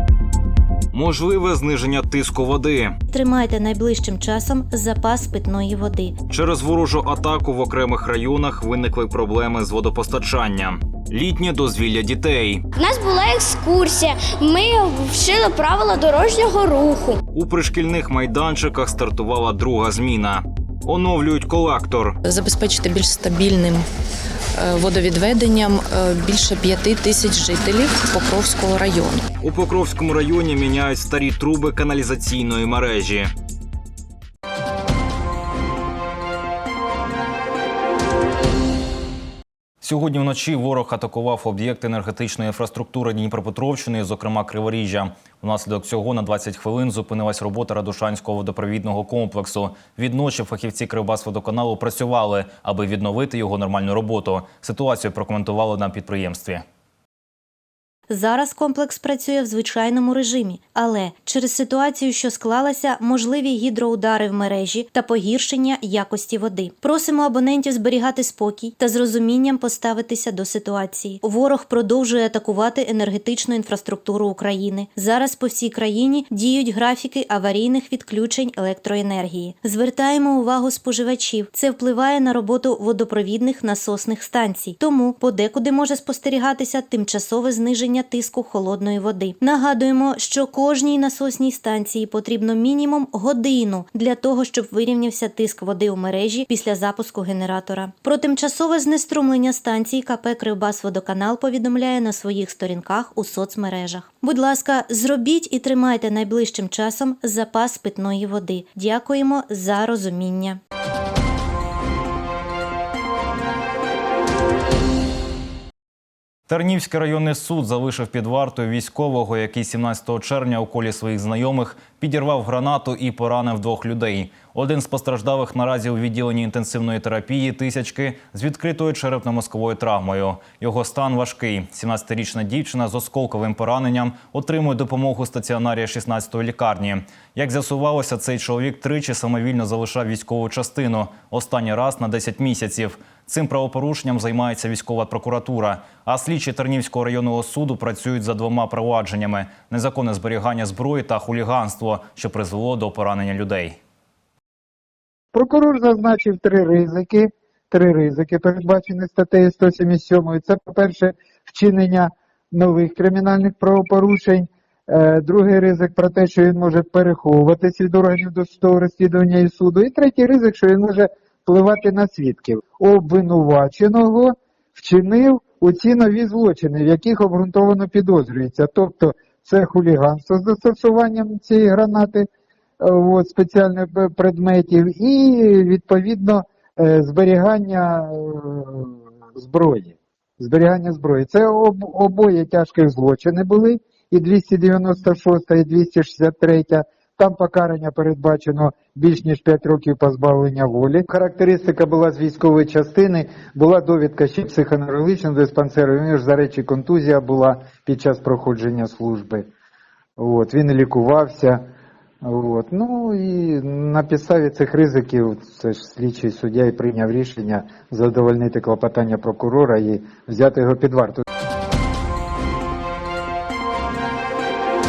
Можливе зниження тиску води Тримайте найближчим часом запас питної води. через ворожу атаку в окремих районах виникли проблеми з водопостачанням. Літнє дозвілля дітей У нас була екскурсія. Ми вчили правила дорожнього руху. у пришкільних майданчиках стартувала друга зміна. Оновлюють колектор. забезпечити більш стабільним е, водовідведенням е, більше п'яти тисяч жителів Покровського району. У Покровському районі міняють старі труби каналізаційної мережі. Сьогодні вночі ворог атакував об'єкти енергетичної інфраструктури Дніпропетровщини, зокрема Криворіжжя. Внаслідок цього на 20 хвилин зупинилась робота Радушанського водопровідного комплексу. Відночі фахівці Кривбасводоканалу працювали, аби відновити його нормальну роботу. Ситуацію прокоментували на підприємстві. Зараз комплекс працює в звичайному режимі, але через ситуацію, що склалася, можливі гідроудари в мережі та погіршення якості води. Просимо абонентів зберігати спокій та з розумінням поставитися до ситуації. Ворог продовжує атакувати енергетичну інфраструктуру України. Зараз по всій країні діють графіки аварійних відключень електроенергії. Звертаємо увагу споживачів. Це впливає на роботу водопровідних насосних станцій. Тому подекуди може спостерігатися тимчасове зниження тиску холодної води. Нагадуємо, що кожній насосній станції потрібно мінімум годину для того, щоб вирівнявся тиск води у мережі після запуску генератора. Про тимчасове знеструмлення станцій КП Кривбасводоканал повідомляє на своїх сторінках у соцмережах. Будь ласка, зробіть і тримайте найближчим часом запас питної води. Дякуємо за розуміння. Тернівський районний суд залишив під вартою військового, який 17 червня у колі своїх знайомих підірвав гранату і поранив двох людей. Один з постраждалих наразі у відділенні інтенсивної терапії тисячки з відкритою черепно-мозковою травмою. Його стан важкий. 17-річна дівчина з осколковим пораненням отримує допомогу у стаціонарі 16-ї лікарні. Як з'ясувалося, цей чоловік тричі самовільно залишав військову частину. Останній раз на 10 місяців. Цим правопорушенням займається військова прокуратура. А слідчі Тернівського районного суду працюють за двома провадженнями: незаконне зберігання зброї та хуліганство, що призвело до поранення людей. Прокурор зазначив три ризики. Три ризики, передбачені статтею 177. Це, по-перше, вчинення нових кримінальних правопорушень. Е, Другий ризик про те, що він може переховуватись від органів досудового розслідування і суду. І третій ризик, що він може впливати на свідків. Обвинуваченого вчинив у ці нові злочини, в яких обґрунтовано підозрюється. Тобто це хуліганство з застосуванням цієї гранати, от, спеціальних предметів і відповідно е, зберігання е, зброї. Зберігання зброї. Це об, обоє тяжких злочини були, і 296, і 263. Там покарання передбачено більш ніж 5 років позбавлення волі. Характеристика була з військової частини, була довідка ще психоневрологічного диспансеру. У за речі, контузія була під час проходження служби. От, він лікувався. От. Ну і на підставі цих ризиків це ж слідчий суддя і прийняв рішення задовольнити клопотання прокурора і взяти його під варту.